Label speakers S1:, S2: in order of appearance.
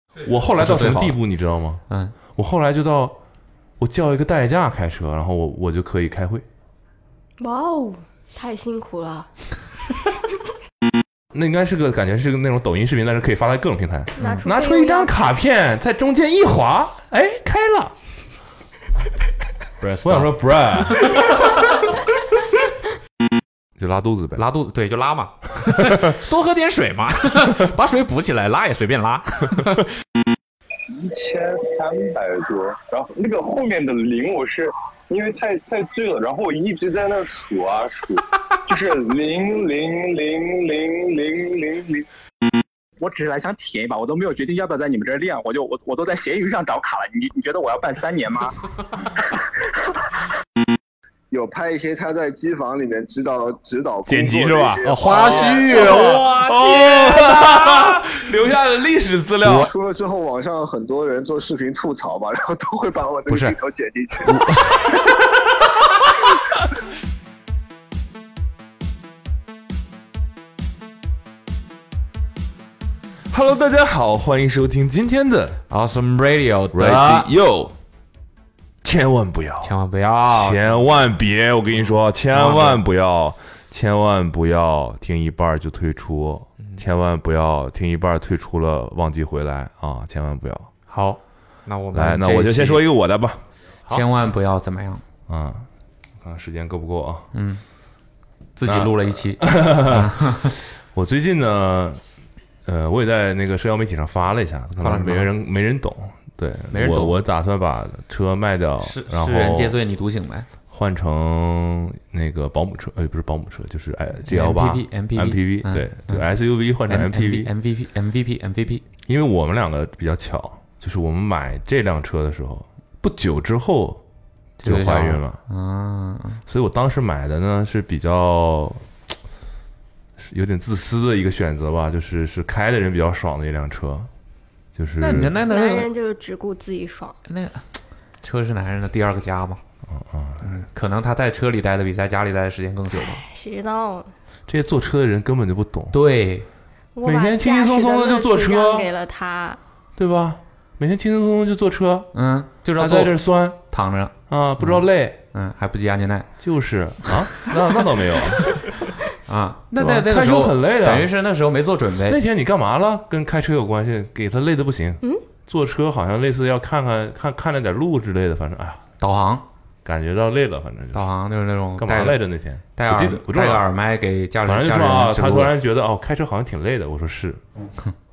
S1: 我后来到什么地步，你知道吗？
S2: 嗯，
S1: 我后来就到我叫一个代驾开车，然后我我就可以开会。
S3: 哇哦，太辛苦了，
S1: 那应该是个感觉是个那种抖音视频，但是可以发在各种平台。
S3: 拿出
S1: 拿出一张卡片，在中间一划，哎，开了。
S2: 不是，
S1: 我想说，bra，就拉肚子呗。
S2: 拉肚子，对，就拉嘛， 多喝点水嘛， 把水补起来，拉也随便拉。
S4: 一千三百多，然后那个后面的零我是因为太太醉了，然后我一直在那数啊数，就是零零零零零零零。
S5: 我只是来想体验一把，我都没有决定要不要在你们这儿练，我就我我都在闲鱼上找卡了。你你觉得我要办三年吗？
S6: 有拍一些他在机房里面指导指导工 作
S1: 剪辑
S6: 的
S1: 是吧
S6: 一些
S2: 花絮，哎哇，
S1: 哦，留下的历史资料
S6: 我。出了之后，网上很多人做视频吐槽嘛，然后都会把我那
S1: 不
S6: 个
S1: 是
S6: 镜头剪进去。
S1: 嗯 Hello，大家好，欢迎收听今天的
S2: Awesome Radio 的
S1: Right You，千万不要，
S2: 千万不要，
S1: 千万别，我跟你说，千万不要，千万不要听一半儿就退出，
S2: 嗯
S1: 千万不要听一半儿退出了忘记回来啊，千万不要。
S2: 好，那我们
S1: 来，那
S2: 嗯这一
S1: 我就先说
S2: 期，
S1: 一个我的吧。
S2: 千万不要怎么样，
S1: 啊，看看时间够不够啊？
S2: 自己录了一期，
S1: 我最近呢，呃，我也在那个社交媒体上发了一下，可
S2: 发了
S1: 能
S2: 什么
S1: 没人没人懂。对，
S2: 没人懂
S1: 我我打算把车卖掉，
S2: 是
S1: 然后
S2: 是人皆醉你独醒呗，
S1: 换成那个保姆车，呃，不是保姆车，就是哎 G L 八
S2: MPV
S1: MPV，
S2: 嗯
S1: 对，就
S2: 嗯
S1: S U V 换成 MPV，
S2: MVP MVP MVP，
S1: 因为我们两个比较巧，就是我们买这辆车的时候，不久之后就怀孕了，
S2: 啊，
S1: 所以我当时买的呢是比较是有点自私的一个选择吧，就是是开的人比较爽的一辆车，就是
S2: 那你的那
S3: 男
S2: 那
S3: 人就只顾自己爽，
S2: 那个车是男人的第二个家嘛，嗯，可能他在车里待的比在家里待的时间更久吧，
S3: 哎谁知道？啊
S1: 这些坐车的人根本就不懂，
S2: 对，
S3: 我把
S1: 每天轻轻松松地就坐车
S3: 驾驶的乐趣让给了他，
S1: 对吧？每天轻轻松松就坐车，
S2: 嗯，就
S1: 还
S2: 让
S1: 在这儿酸
S2: 躺着，
S1: 啊，不知道累。
S2: 嗯，还不系安全带
S1: 就是啊，那那倒没有。
S2: 啊。那
S1: 对吧
S2: 那那
S1: 开
S2: 个时候
S1: 车很累的
S2: 等于是那时候没做准
S1: 那
S2: 备。
S1: 天你干嘛了？跟开车有关系？给他累的不行。嗯，坐车好像类似要看看看看了点路之类的，反正哎呀，
S2: 导航，
S1: 感觉到累了，反正就是
S2: 导航就是那种
S1: 干
S2: 带
S1: 嘛
S2: 着
S1: 来着那天？
S2: 带
S1: 我记
S2: 耳
S1: 得，我
S2: 带
S1: 忘
S2: 个
S1: 了
S2: 耳麦给家
S1: 反
S2: 人
S1: 正就
S2: 家
S1: 说啊，他
S2: 人指
S1: 突
S2: 路
S1: 然觉得哦，开车好像挺累的。我说是，